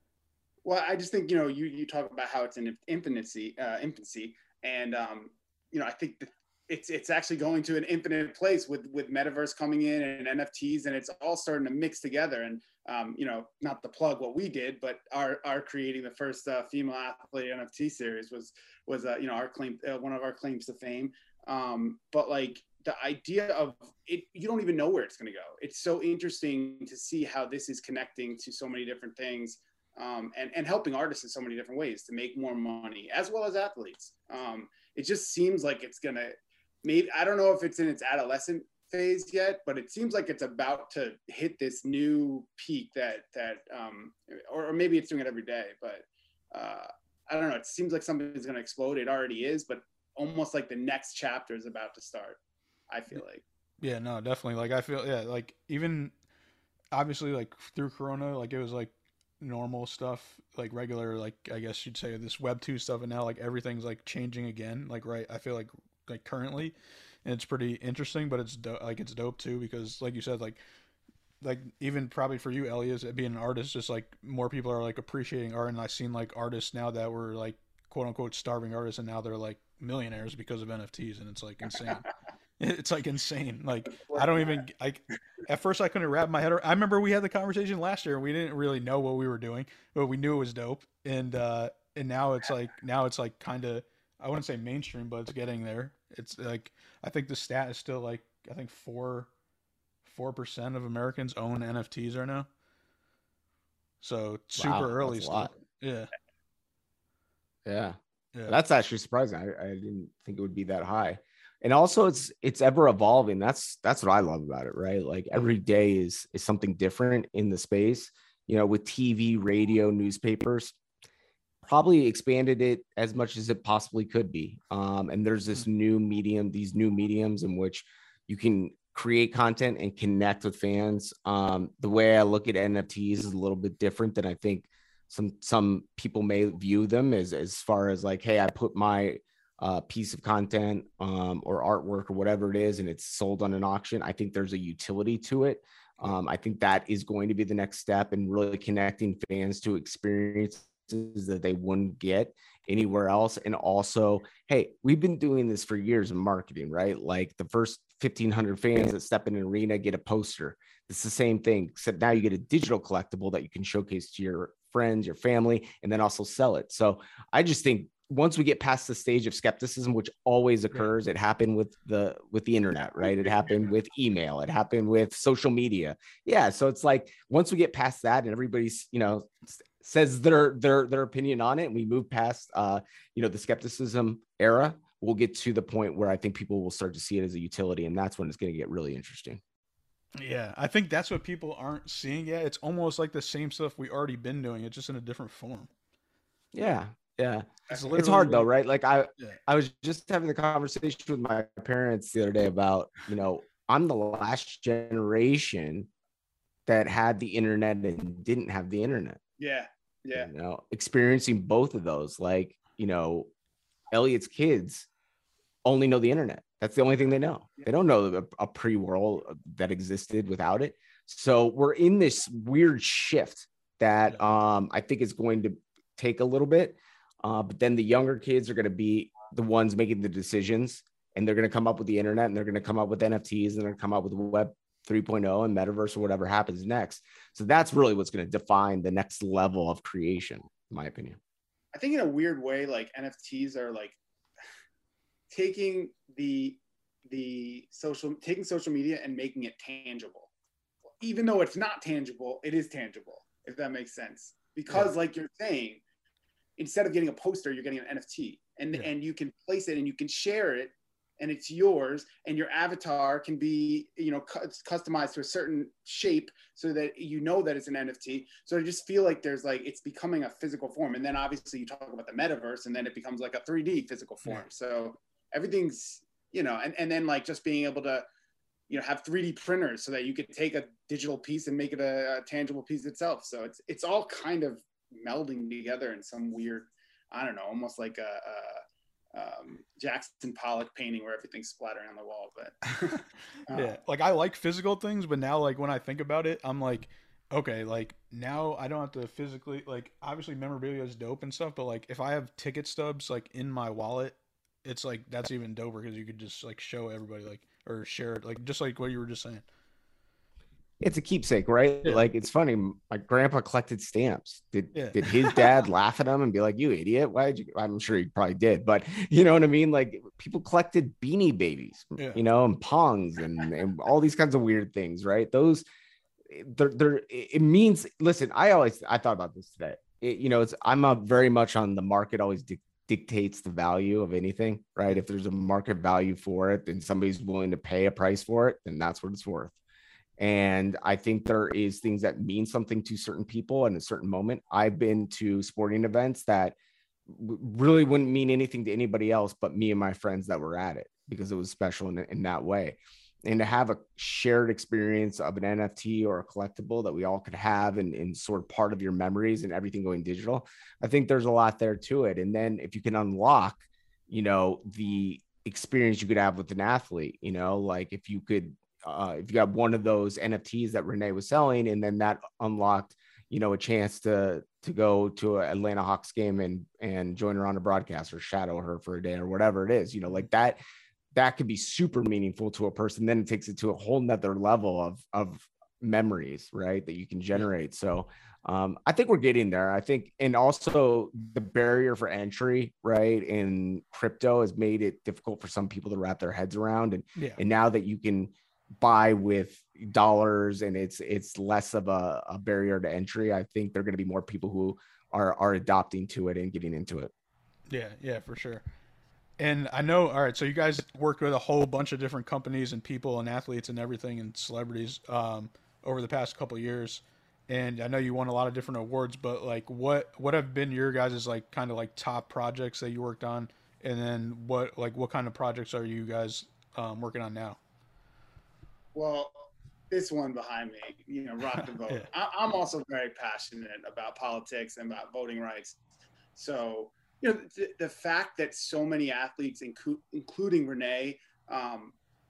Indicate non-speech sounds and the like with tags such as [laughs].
Well, I just think you know you you talk about how it's in infancy, uh, infancy, and um, you know I think it's it's actually going to an infinite place with with metaverse coming in and NFTs, and it's all starting to mix together. And um, you know, not the plug what we did, but our our creating the first uh, female athlete NFT series was was uh, you know our claim uh, one of our claims to fame. Um, but like the idea of it, you don't even know where it's going to go. It's so interesting to see how this is connecting to so many different things um, and, and helping artists in so many different ways to make more money as well as athletes. Um, it just seems like it's to maybe, I don't know if it's in its adolescent phase yet, but it seems like it's about to hit this new peak that, that, um, or, or maybe it's doing it every day, but uh, I don't know. It seems like something is to explode. It already is, but almost like the next chapter is about to start. I feel like. Yeah, no, definitely. Like I feel yeah, like even obviously like through Corona, like it was like normal stuff, like regular, like I guess you'd say this Web two stuff, and now like everything's like changing again. Like right, I feel like like currently, and it's pretty interesting, but it's do- like it's dope too because like you said, like like even probably for you, Elias, uh, being an artist, just like more people are like appreciating art, and I've seen like artists now that were like quote unquote starving artists, and now they're like millionaires because of NFTs, and it's like insane. [laughs] [laughs] it's like insane. Like I don't even like at first I couldn't wrap my head. around I remember we had the conversation last year and we didn't really know what we were doing, but we knew it was dope. And uh and now it's like now it's like kind of I wouldn't say mainstream, but it's getting there. It's like I think the stat is still like I think four four percent of Americans own NFTs right now. So super Wow, early still. Yeah. Yeah. Yeah. That's actually surprising. I, I didn't think it would be that high. And also it's it's ever evolving. That's that's what I love about it, right? Like every day is is something different in the space. You know, with TV, radio, newspapers, probably expanded it as much as it possibly could be. Um, and there's this new medium, these new mediums in which you can create content and connect with fans. Um, the way I look at NFTs is a little bit different than I think some some people may view them as as far as like, hey, I put my uh, piece of content um, or artwork or whatever it is, and it's sold on an auction. I think there's a utility to it. Um, I think that is going to be the next step in really connecting fans to experiences that they wouldn't get anywhere else. And also, hey, we've been doing this for years in marketing, right? Like the first 1500 fans that step in an arena get a poster. It's the same thing, except now you get a digital collectible that you can showcase to your friends, your family, and then also sell it. So I just think once we get past the stage of skepticism which always occurs it happened with the with the internet right? It happened with email. It happened with social media. Yeah so it's like once we get past that and everybody's you know says their their their opinion on it and we move past uh you know the skepticism era we'll get to the point where i think people will start to see it as a utility and that's when it's going to get really interesting. Yeah, I think that's what people aren't seeing yet. It's almost like the same stuff we already been doing. It's just in a different form. yeah yeah. It's, hard though right? Like i Yeah. i was just having the conversation with my parents the other day about you know i'm the last generation that had the internet and didn't have the internet. Yeah. Yeah. you know experiencing both of those like you know elliot's kids only know the internet. That's the only thing they know. They don't know a, a pre-world that existed without it. So we're in this weird shift that um i think is going to take a little bit uh, but then the younger kids are going to be the ones making the decisions and they're going to come up with the internet and they're going to come up with nfts and they're going to come up with web 3.0 and metaverse or whatever happens next so that's really what's going to define the next level of creation in my opinion I think in a weird way, like NFTs are like taking the the social taking social media and making it tangible. Even though it's not tangible, it is tangible, if that makes sense. Because like you're saying, instead of getting a poster, you're getting an NFT. And Yeah. and you can place it and you can share it and it's yours and your avatar can be you know cu- customized to a certain shape so that you know that it's an nft so i just feel like there's like it's becoming a physical form and then obviously you talk about the metaverse and then it becomes like a 3d physical form Yeah. so everything's you know and, and then like just being able to you know have 3d printers so that you could take a digital piece and make it a, a tangible piece itself so it's it's all kind of melding together in some weird i don't know almost like a, a um, Jackson Pollock painting where everything's splattering on the wall. But [laughs] uh, yeah, like I like physical things, but now like when I think about it, I'm like, okay, like now I don't have to physically like obviously memorabilia is dope and stuff, but like if I have ticket stubs like in my wallet, it's like that's even doper because you could just like show everybody like or share it like just like what you were just saying. It's a keepsake right? Yeah. like it's funny my grandpa collected stamps. Did Yeah. did his dad laugh at him and be like you idiot why did you i'm sure he probably did but [laughs] you know what i mean? Like people collected beanie babies Yeah. you know and pongs and, and all these kinds of weird things right? Those eh, they're, they're it means listen i always i thought about this today. It, you know it's i'm a very much on the market always dic- dictates the value of anything right? If there's a market value for it then somebody's willing to pay a price for it then that's what it's worth and i think there is things that mean something to certain people in a certain moment i've been to sporting events that really wouldn't mean anything to anybody else but me and my friends that were at it because it was special in, in that way and to have a shared experience of an NFT or a collectible that we all could have and, and sort of part of your memories and everything going digital, I think there's a lot there to it. And then if you can unlock, you know, the experience you could have with an athlete, you know, like if you could, uh, if you got one of those NFTs that Renee was selling, and then that unlocked, you know, a chance to to go to an Atlanta Hawks game and and join her on a broadcast or shadow her for a day or whatever it is, you know, like that that could be super meaningful to a person. Then it takes it to a whole nother level of of memories, right? That you can generate. So um, I think we're getting there. I think, and also the barrier for entry, right, in crypto has made it difficult for some people to wrap their heads around. And Yeah. and now that you can buy with dollars and it's it's less of a, a barrier to entry, I think there are going to be more people who are are adopting to it and getting into it. Yeah, yeah, for sure. And I know, all right, so you guys work with a whole bunch of different companies and people and athletes and everything and celebrities um, over the past couple years. And I know you won a lot of different awards, but like, what what have been your guys' like kind of like top projects that you worked on? And then what like what kind of projects are you guys um, working on now? Well, this one behind me, you know, rock the [laughs] vote. Yeah. I, I'm also very passionate about politics and about voting rights. So, you know, the, the fact that so many athletes, inclu- including Renee, um,